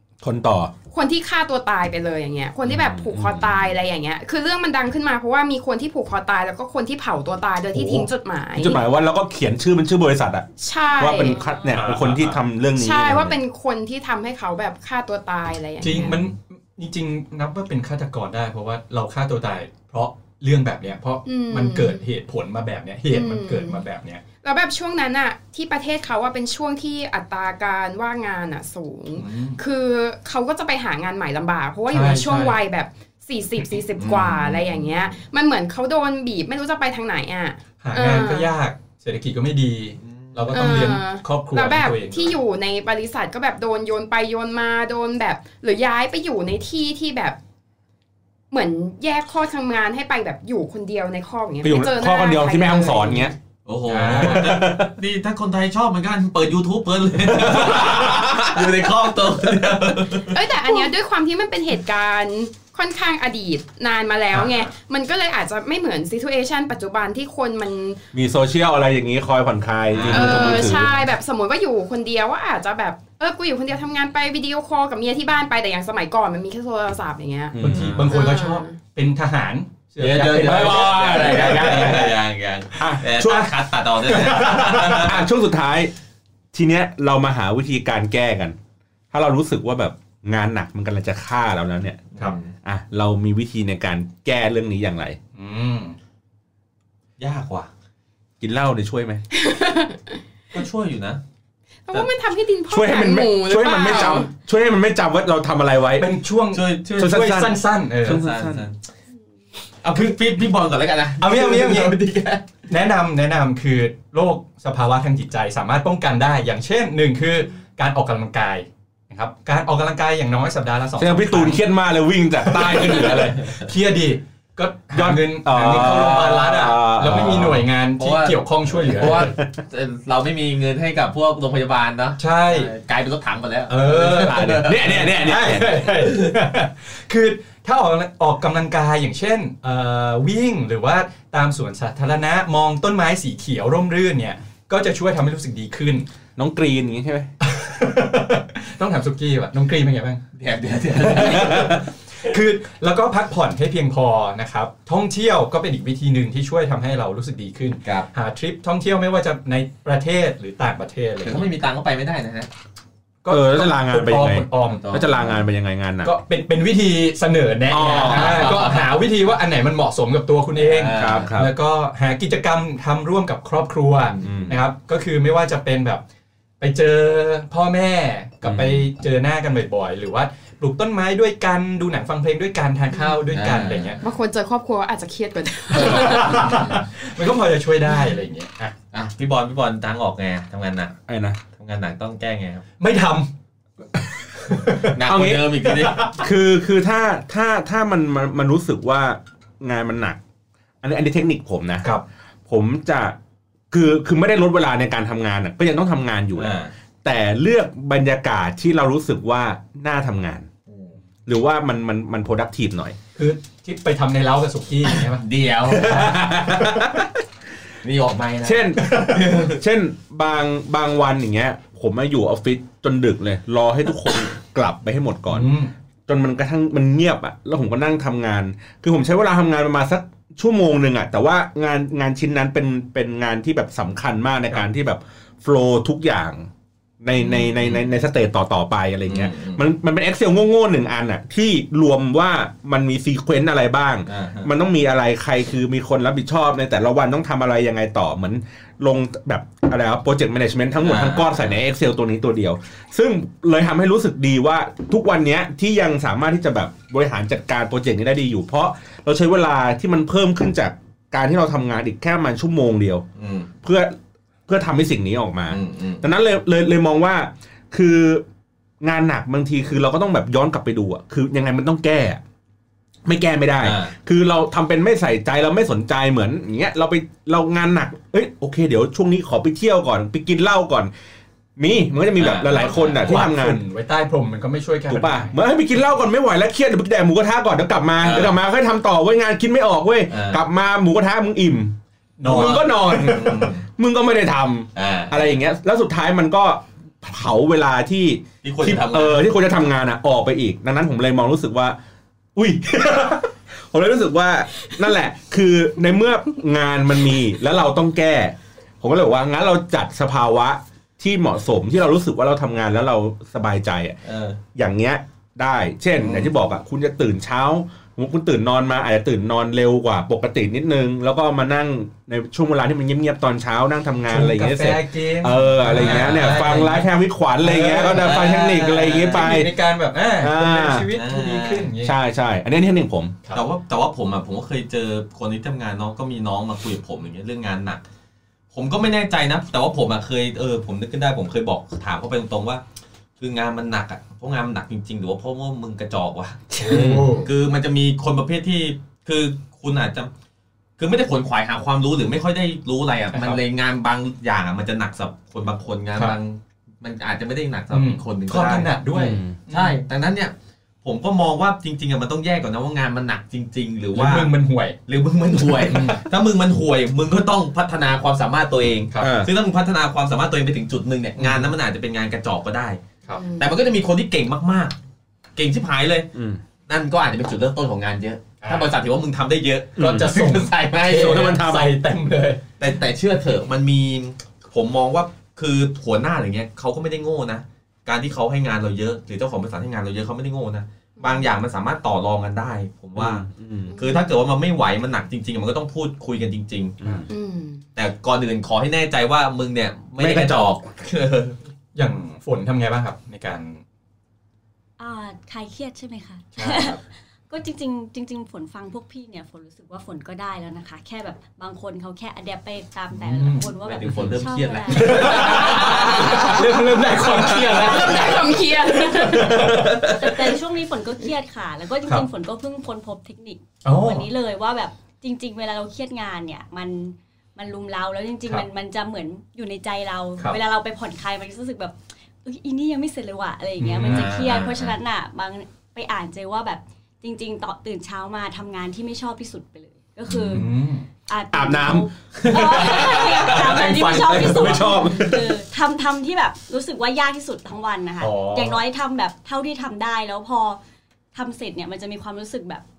คนต่อ คนที่ฆ่าตัวตายไปเลยอย่างเงี้ยคนที่แบบผูกคอตายอะไรอย่างเงี้ยคือเรื่องมันดังขึ้นมาเพราะว่ามีคนที่ผูกคอตายแล้วก็คนที่เผาตัวตายโดยที่ โอ้ ทิ้งจดหมาย จดหมายว่าแล้วก็เขียนชื่อมันชื่อบริษัทอะ ใช่ ว่าเป็นคัดเนี่ยเป็นคนที่ทำเรื่องนี้ ใช่ว่าเป็นคนที่ทำให้เขาแบบฆ่าตัวตายอะไรอย่าง จริ เงี้ ง ย มันจริงๆนับว่าเป็นฆาตกรได้เพราะว่าเราฆ่าตัวตาย เพราะเรื่องแบบเนี้ยเพราะ อืม มันเกิดเหตุผลมาแบบเนี้ยเหตุมัน อืม เกิดมาแบบเนี้ย แล้วแบบช่วงนั้นอะที่ประเทศเขาว่าเป็นช่วงที่อัตราการว่างงานอะสูง คือเขาก็จะไปหางานใหม่ลำบาก เพราะว่าอยู่ใน ใช่ ช่วง ใช่ วัยแบบ 40 40 กว่าอะไรอย่างเงี้ย มันเหมือนเขาโดนบีบไม่รู้จะไปทางไหนอะ หางาน เออ ก็ยากเศรษฐกิจก็ไม่ดี เราก็ต้องเลี้ยงครอบครัว แล้วแบบ ตัวเอง ที่อยู่ในบริษัทก็แบบโดนโยนไปโยนมาโดนแบบ หรือย้ายไปอยู่ในที่ที่แบบ เหมือนแยกข้อทำงานให้ไปแบบอยู่คนเดียวในข้ออย่างเงี้ย ไปอยู่ ม่เจหา ข้อคนเดียวที่แม่ห้องสอนเงี้ย โอ้โห นี่ถ้าคนไทยชอบเหมือนกัน เปิด YouTube เปิดเลย อยู่ในครอบตัว เอ้ยแต่อันเนี้ยด้วยความที่มันเป็นเหตุการณ์ค่อนข้างอดีตนานมาแล้วไงมันก็เลยอาจจะไม่เหมือนซีทูเอชันปัจจุบันที่คนมัน มีโซเชียลอะไรอย่างนี้คอยผ่อนคลายมี เอ มือถือ อ มือถือ ใช่แบบสมมติว่าอยู่คนเดียวว่าอาจจะแบบเออกูอยู่คนเดียวทำงานไปวิดีโอคอลกับเมียที่บ้านไปแต่อย่างสมัยก่อนมันมีแค่โทรศัพท์อย่างเงี้ย บางทีบางคนก็ชอบ เออ เป็นทหารเสือก เดี๋ยว อยาก เดี๋ยว เป็น เดี๋ยว ทหาร อะไรอย่างเงี้ยอย่างเงี้ย อ่ะ ช่ ช่ ว ว ง ง คัดตัดออกด้วยนะ อ่ะช่วงสุดท้าย ทีเนี้ยเรามาหาวิธีการแก้กัน ถ้าเรารู้สึกว่าแบบงานหนักมันกำลังจะฆ่าเราแล้วเนี่ย ครับ อ่ะเรามีวิธีในการแก้เรื่องนี้อย่างไร อืม ยากว่ะ กินเหล้าได้ช่วยไหม ก็ช่วยอยู่นะ เพราะว่ามันทำให้ดินพอก ช่วยให้มัน ห ไม่ มูหรือ ช่วย เป ให้ ล่า มันไม่จำช่วยให้มันไม่จำว่าเราทำอะไรไว้ เป็นช่วง ช่วยช่วย ช่วย ช่วยสั้นๆเออ ช่วยสั้นๆเอาพี่พี่พี่บอลก่อนแล้วกันนะ เอางี้เอางี้เอางี้ แนะนำแนะนำคือโรคสภาวะทางจิตใจสามารถป้องกันได้ อย่างเช่นหนึ่งคือการออกกำลังกายนะครับการออกกำลังกายอย่างน้อยสัปดาห์ละสอง แสดงว่าพี่ตูนเครียดมากเลยวิ่งจากใต้ขึ้นเหนือเลย เครียดดีก็ยอดเงิน อ๋อ หาเงินเข้าโรงพยาบาลรัฐอ่ะ อ๋อ แล้วไม่มีหน่วยงานที่เกี่ยวข้องช่วยเหลือ เพราะว่าเราไม่มีเงินให้กับพวกโรงพยาบาลเนาะ ใช่ กลายเป็นรถถังไปแล้ว เออ เนี่ยเนี่ยเนี่ยเนี่ย คือถ้าออกออกกำลังกายอย่างเช่นเอ่อวิ่งหรือว่าตามสวนสาธารณะมองต้นไม้สีเขียวร่มรื่นเนี่ย ก็จะช่วยทำให้รู้สึกดีขึ้น น้องกรีนอย่างงี้ใช่ไหม ต้องถามสุกี้ว่ะน้องกรีนเป็นไงบ้าง เดี๋ยวเดี๋ยวเดี๋ยว คือแล้วก็พักผ่อนให้เพียงพอนะครับ ท่องเที่ยวก็เป็นอีกวิธีหนึ่งที่ช่วยทำให้เรารู้สึกดีขึ้น ครับ หาทริปท่องเที่ยวไม่ว่าจะในประเทศหรือต่างประเทศอะไร แต่ถ้าไม่มีตังค์ก็ไปไม่ได้นะฮะ ก็ เออแล้วจะลางานไป อ ยั อง ม ไง อดออม แล้วจะลางานไปยังไงงานหนัก ก็เป็นเป็นวิธีเสนอแนะ อ๋อ นะฮะก็หาวิธีว่าอันไหนมันเหมาะสมกับตัวคุณเอง อ่า ครับครับ แล้วก็หากิจกรรมทำร่วมกับครอบครัว อืม นะครับก็คือไม่ว่าจะเป็นแบบไปเจอพ่อแม่กับ อืม ไปเจอหน้ากันบ่อยๆ หรือว่าปลูกต้นไม้ด้วยกันดูหนังฟังเพลงด้วยกันทานข้าวด้วยกัน อ่า อะไรเงี้ย บางคนเจอครอบครัวอาจจะเครียดกว่าเดิม มันก็พอจะช่วยได้อะไรเงี้ยอ่ะ อ่ะพี่บอลพี่บอลตังค์ออกไงทำงานหนัก ไอ้นะ ทำงานหนักต้องแก้ไงครับ ไม่ทำ หนักกว่าเดิมอีกทีนี้ คือคือถ้าถ้าถ้ามันมันมันรู้สึกว่างานมันหนัก อันนี้อันนี้เทคนิคผมนะ กับ ผมจะคือคือไม่ได้ลดเวลาในการทำงานน่ะก็ยังต้องทำงานอยู่แหละแต่เลือกบรรยากาศที่เรารู้สึกว่าน่าทำงาน หรือว่ามันมันมัน productive หน่อย คือที่ไปทำในเล้ากับสุกี้อย่างเงี้ยป่ะ เดี๋ยว นี่ออกไปนะ เช่น เช่นบางบางวันอย่างเงี้ย ผมมาอยู่ออฟฟิศจนดึกเลย รอให้ทุกคน กลับไปให้หมดก่อน ม จนมันกระทั่งมันเงียบอะ่ะแล้วผมก็นั่งทำงาน คือผมใช้เวลาทำงานประมาณสักชั่วโมงหนึ่งอะ่ะแต่ว่างานงานชิ้นนั้นเป็นเป็นงานที่แบบสำคัญมากในการที่แบบโฟลทุกอย่าง ในในในในในสเตจต่อต่อๆไปอะไรเงี้ย อืม มันมันเป็น Excel โง่ๆหนึ่งอันอะที่รวมว่ามันมีซีเควนต์อะไรบ้าง อ่าฮะ มันต้องมีอะไรใครคือมีคนรับผิดชอบในแต่ละวันต้องทำอะไรยังไงต่อเหมือนลงแบบอะไรครับโปรเจกต์แมネจเมนต์ทั้งหมด อ่า ทั้งก้อนใส่ใน Excel ตัวนี้ตัวเดียว ซึ่งเลยทำให้รู้สึกดีว่าทุกวันเนี้ยที่ยังสามารถที่จะแบบบริหารจัดการโปรเจกต์นี้ได้ดีอยู่ เพราะเราใช้เวลาที่มันเพิ่มขึ้นจากการที่เราทำงานอีกแค่ประมันชั่วโมงเดียว อืม เพื่อเพื่อทำให้สิ่งนี้ออกมา อืมอืม ดังนั้นเลยเลยเลยมองว่าคืองานหนักบางทีคือเราก็ต้องแบบย้อนกลับไปดูอะคือยังไงมันต้องแก้อะไม่แก้ไม่ได้ อ่า คือเราทำเป็นไม่ใส่ใจเราไม่สนใจเหมือนอย่างเงี้ยเราไปเรางานหนักเอ้ยโอเคเดี๋ยวช่วงนี้ขอไปเที่ยวก่อน ไปกินเหล้าก่อน มีมันก็จะมีแบบห อ่า ลายๆคนน่ะที่ทำงาน ฝุ่ไว้ใต้พรมมันก็ไม่ช่วยแก้ ถู ปั ก ญหา ป่ะเหมื่อนให้ไปกินเหล้าก่อนไม่ไหวแล้วเครียดเดี๋ยวไปแดกหมูกระทะก่อนเดี๋ยวกลับมา อ่า เดี๋ยวกลับมาค่อยทำต่อเว้ยงานกินไม่ออกเว้ย อ่าก ก ลับมาหมูกระทะมึงอิ่ม นอ มึ น งก็นอน อืม มึงก็ไม่ได้ทำ อ่า อะไรอย่างเงี้ย แล้วสุดท้ายมันก็เผาเวลาที่ ที่ควรจะทำงาน เออที่ควรจะทำงานอ่ะออกไปอีก ดังนั้นผมเลยมองรู้สึกว่า อุ้ย ผมเลยรู้สึกว่านั่นแหละ คือในเมื่องานมันมีแล้วเราต้องแก้ ผมก็เลยบอกว่างั้นเราจัดสภาวะที่เหมาะสมที่เรารู้สึกว่าเราทำงานแล้วเราสบายใจอะ เออ อย่างเงี้ยได้ เช่น อืม อย่างที่บอกอ่ะคุณจะตื่นเช้าสมมุติคุณตื่นนอนมาอาจจะตื่นนอนเร็วกว่าปกตินิดนึง แล้วก็มานั่งในช่วงเวลาที่มันเงียบๆตอนเช้านั่งทำงานอะไรอย่างเงี้ยเสร็จ เอออะไรเงี้ยเนี่ยฟังไลฟ์แฮมวิทขวัญอะไรเงี้ยก็จะฟังเทคนิคอะไรอย่างเงี้ยไป เทคนิคในการแบบอ่า อ่า ดำเนินชีวิตที่ดีขึ้นอย่างเงี้ย ใช่ใช่อันนี้เทคนิคผม ครับ แต่ว่าแต่ว่าผมอ่ะผมก็เคยเจอคนที่ทำงานเน้องก็มีน้องมาคุยกับผมอย่างเงี้ยเรื่องงานหนัก ผมก็ไม่แน่ใจนะ แต่ว่าผมอ่ะเคยเออผมนึกขึ้นได้ผมเคยบอกถามเขาไปตรงๆว่า คืองานมันหนักอ่ะเพราะงานมันหนักจริงๆ หรือว่าเพราะว่ามึงกระจอกวะ คือมันจะมีคนประเภทที่คือคุณอาจจะคือไม่ได้ขวนขวายหาความรู้หรือไม่ค่อยได้รู้อะไรอ่ะ ครับ มันเลยงานบางอย่างอะมันจะหนักสำหรับคนบางคนงาน ครับ บาง มันอาจจะไม่ได้หนักสำหรับอีกคนหนึ่ง ค ก็ วามถได้นัดด้วย ใช่ ดังนั้นเนี่ยผมก็มองว่าจริงๆอะมันต้องแยกก่อนนะว่างานมันหนักจริง ๆ หรือ ว่า ว่า มึงมันห่วย หรือมึงมันห่วย ถ้ามึงมันห่วย มึงก็ต้องพัฒนาความสามารถตัวเอง ครับ เออ ซึ่งถ้ามึงพัฒนาความสามารถตัวเองไปถึงจุดหนึ่งเนี่ยงานนั้นมันอาจจะเป็นงานกระจอกก็ได้ ครับ อืม แต่มันก็จะมีคนที่เก่งมากๆ เก่งชิบหายเลย อืม นั่นก็อาจจะเป็นจุดเริ่มต้นของงานเยอะ อ่า ถ้าบริษัทถือว่ามึงทำได้เยอะ ก็จะส่ง ก็ใส่ไป ให้ ให้ โดนมันทำใส่เต็มเลย แต่แต่เชื่อเถอะมันมีผมมองว่าคือหัวหน้าอย่างเงี้ยเขาก็ไม่ได้โง่นะ การที่เขาให้งานเราเยอะ หรือเจ้าของบริษัทให้งานเราเยอะเขาไม่ได้โง่นะบางอย่างมันสามารถต่อรองกันได้ ผมว่า คือถ้าเกิดว่ามันไม่ไหวมันหนักจริงๆ มันก็ต้องพูดคุยกันจริง อืม ๆ แต่ก่อนอื่นขอให้แน่ใจว่ามึงเนี่ยไม่ได้ ไม่กกระ ระ จ จ อ อก ก อย่างฝนทำไงบ้างครับ ในการ อ่าคลายเครียดใช่ไหมคะ ใช่ครับ ก็จริงๆจริงๆฝนฟังพวกพี่เนี่ยฝนรู้สึกว่าฝนก็ได้แล้วนะคะ แค่แบบบางคนเขาแค่อ d ด p t ไปตามแต่ละคนว่าแบหบมายถึงฝนเริ่มเครียดแล้ว ชอบอะไร เริ่มเริ่มได้ความเครียดแล้ว เริ่มได้ความเครียด แต่แต่ช่วงนี้ฝนก็เครียดค่ะ แล้วก็จ ครั ริง บ ๆฝนก็เพิ่งค้นพบเทคนิค โอ้ วันนี้เลยว่าแบบจริง ๆ เวลาเราเครียดงานเนี่ยมันมันลุมเราแล้วจริง ค ๆ รั มั บ นมันจะเหมือนอยู่ในใจเรา ครับ เวลาเราไปผ่อนคลายมันจะรู้สึกแบบเอยอีนี่ยังไม่เสร็จเลยว่ะอะไรอย่างเงี้ย อืม มันจะเครียดเพราะฉะนั้นน่ะบางไปอ่านเจอว่าแบบจริง ๆ ต่อตื่นเช้ามาทำงานที่ไม่ชอบที่สุดไปเลย ก็คือ อื อ ม อาจ อาบน้ เอออาบน้ำที่ไม่ชอบที่สุด ไม่ชอบ เออทำทำที่แบบรู้สึกว่ายากที่สุดทั้งวันนะคะ อ๋ออ อย่างน้อยทำแบบเท่าที่ทำได้แล้วพอทำเสร็จเนี่ยมันจะมีความรู้สึกแบบ